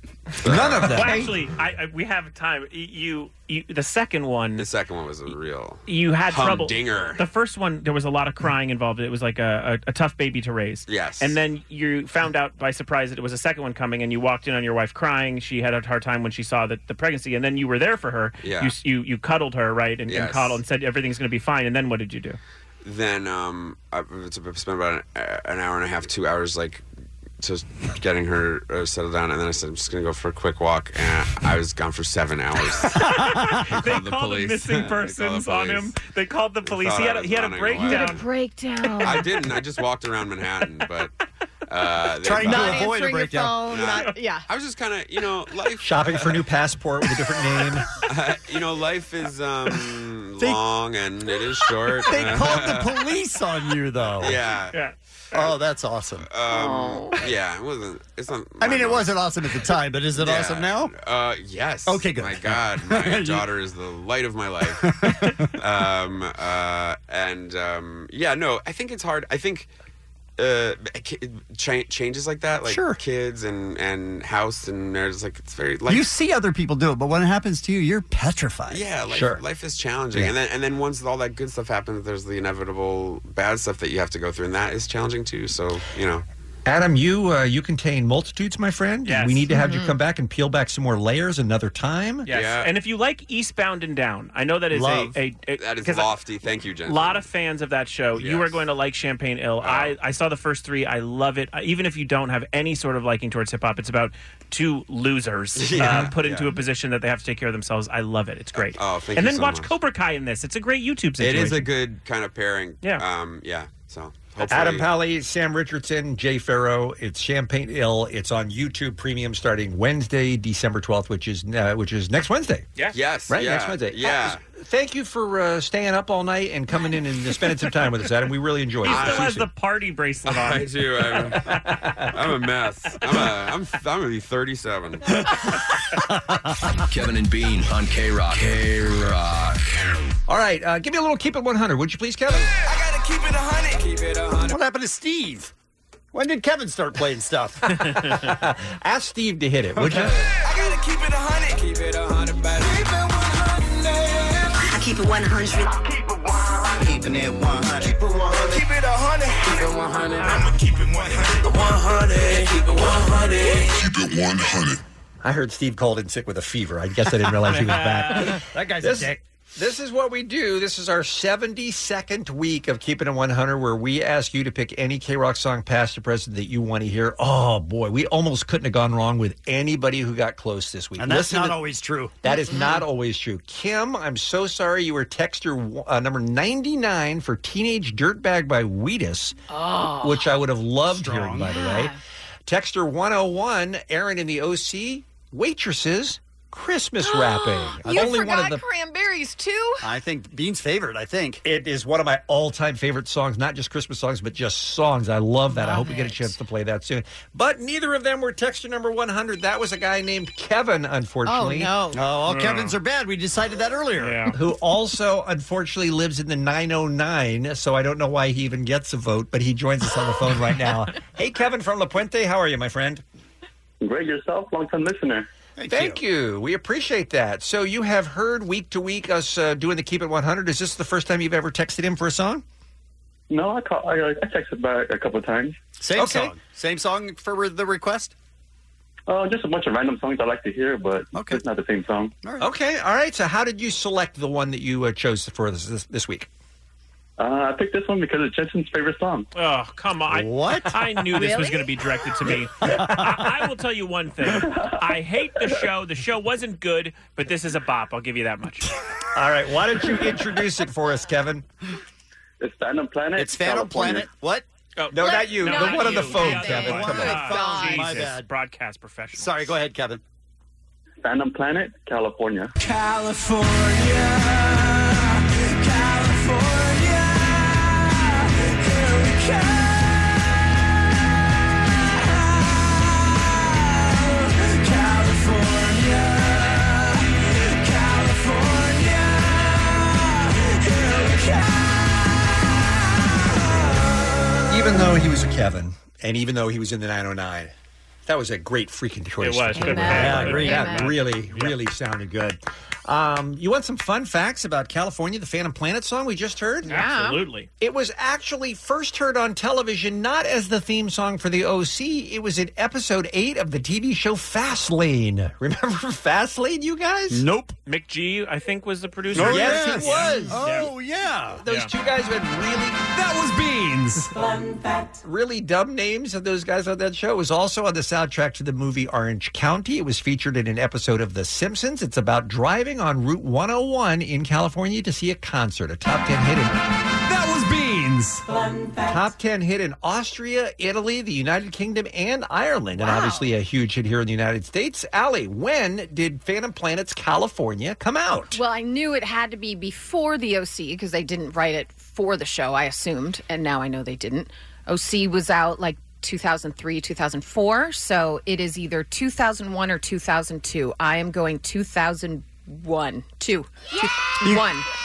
None Well, actually, I, I, we have time. Y- You, you, the second one. The second one was a real. You had trouble. Humdinger. The first one, there was a lot of crying involved. It was like a, a, a tough baby to raise. Yes. And then you found out by surprise that it was a second one coming, and you walked in on your wife crying. She had a hard time when she saw the, the pregnancy, and then you were there for her. Yeah. You, s- you, you cuddled her, right? And, and Yes. coddled and said everything's going to be fine. And then what did you do? then um, I it's- I spent about an, an hour and a half, two hours, like just getting her uh, settled down, and then I said I'm just gonna go for a quick walk, and I was gone for seven hours. they called, the the police. They missing called the persons on him. They called the police. thought He had I a, was he had a running away. He had a breakdown. breakdown. I didn't. I just walked around Manhattan, but uh, they Trying found- to Not avoid a answering your breakdown. phone, Nah. not- yeah. I was just kind of, you know, life. Shopping for a new passport with a different name. Uh, you know, life is um, long and it is short. uh, They called the police on you, though. Yeah. Yeah. Oh, that's awesome. Oh. Um, yeah, it wasn't. It's not. I mean, it wasn't awesome at the time, but is it Yeah. awesome now? Uh, yes. Okay, good. My God, my daughter is the light of my life. um, uh, and um, yeah, no, I think it's hard. I think uh, ki- cha- changes like that, like kids and and house and marriage, like it's very like you see other people do it, but when it happens to you, you're petrified. yeah, life, life is challenging, Yeah. and then and then once all that good stuff happens, there's the inevitable bad stuff that you have to go through, and that is challenging too. So you know, Adam, you uh, you contain multitudes, my friend. Yes. We need to have Mhm. you come back and peel back some more layers another time. Yes. And if you like Eastbound and Down, I know that is Love. a, a, a that is 'cause I- lofty. Thank you, A Jen. lot of fans of that show. You are going to like Champagne Ill. I, I saw the first three. I love it. Uh, Even if you don't have any sort of liking towards hip hop, it's about two losers Yeah, uh, put yeah. into a position that they have to take care of themselves. I love it. It's great. oh, thank And you then so watch much. Cobra Kai in this. It's a great YouTube It situation. is a good kind of pairing. Yeah. Um, yeah. So hopefully. Adam Pally, Sam Richardson, Jay Farrow. It's Champagne Ill. It's on YouTube Premium starting Wednesday, December twelfth, which is uh, which is next Wednesday. Yes. Yes. Right, yeah, next Wednesday. Yeah. Thank you for uh, staying up all night and coming in and spending some time with us, Adam. We really enjoyed He it. still has the party bracelet on. I do. I'm, I'm a mess. I'm a, I'm, I'm gonna be 37. Kevin and Bean on K Rock. K Rock. All right, uh, give me a little keep it one hundred, would you please, Kevin? Keep it 100. Keep it 100. What happened to Steve? When did Kevin start playing stuff? Ask Steve to hit it, would you? Keep it a hundred. Keep it a hundred, baby. Keep it one hundred. I keep it one hundred. Keep it one hundred. Keeping it one hundred. Keep it one hundred. Keep it a hundred. Keep it one hundred. I'ma keep it one hundred. One hundred. Keep it one hundred. Keep it one hundred. I heard Steve called in sick with a fever. I guess I didn't realize he was back. that guy's This- a dick. This is what we do. This is our 72nd week of Keeping It 100, where we ask you to pick any K Rock song, past or present, that you want to hear. Oh, boy. We almost couldn't have gone wrong with anybody who got close this week. And that's Listen not to- always true. That is not always true. Kim, I'm so sorry you were texter uh, number 99 for Teenage Dirtbag by Wheatus, Oh. which I would have loved hearing, by the way. Yeah. Texter 101, Aaron in the OC, Waitresses, Christmas Wrapping. you Only forgot one of the cranberries too. I think Bean's favorite. I think it is one of my all-time favorite songs. Not just Christmas songs, but just songs. I love that. I hope we get a chance to play that soon. But neither of them were texture number one hundred. That was a guy named Kevin, unfortunately. Mm. Oh, no. Oh, all Kevins are bad. We decided that earlier. Who also unfortunately lives in the 909, so I don't know why he even gets a vote, but he joins us on the phone right now. Hey, Kevin from La Puente, how are you, my friend? Great yourself, long-time listener. Thank, you. We appreciate that. So you have heard week to week us uh, doing the Keep It 100. Is this the first time you've ever texted him for a song? No, I call, I, I texted back a couple of times. Same song. Same song for the request. Uh, just a bunch of random songs I like to hear, but it's not the same song. Okay, all right. So, how did you select the one that you uh, chose for this, this this week? Uh, I picked this one because it's Jensen's favorite song. Oh, come on. What? I knew this was Really? going to be directed to me. I, I will tell you one thing. I hate the show. The show wasn't good, but this is a bop. I'll give you that much. All right, why don't you introduce it for us, Kevin? It's Phantom Planet. It's Phantom Planet. What? Oh, No, not you. the one on the phone, Yeah, Kevin. the Come one on. on the phone. My Jesus, bad. Broadcast professional. Sorry, go ahead, Kevin. Phantom Planet, California. California, California, here we come. California, California, here we Even though he was a Kevin, and even though he was in the 909, that was a great freaking choice. It was. Good Amen. Yeah, pick. really- Amen. that really, really sounded good. Um, you want some fun facts about California, the Phantom Planet song we just heard? Absolutely. It was actually first heard on television not as the theme song for the OC. It was in episode 8 of the TV show Fastlane. Remember Fastlane, you guys? Nope. Mick G, I think, was the producer. Oh, yes, he was. Yeah. Oh yeah. Yeah. Those two guys who had really that was Beans. Fun fact. Really dumb names of those guys on that show. It was also on the soundtrack to the movie Orange County. It was featured in an episode of The Simpsons. It's about driving on Route 101 in California to see a concert. A top ten hit. In- that was Beans. Top 10 hit in Austria, Italy, the United Kingdom, and Ireland. And obviously a huge hit here in the United States. Allie, when did Phantom Planet's California come out? Well, I knew it had to be before the OC because they didn't write it for the show, I assumed. And now I know they didn't. OC was out like 2003, 2004. So it is either 2001 or 2002. I am going 2001. Two. Two- One.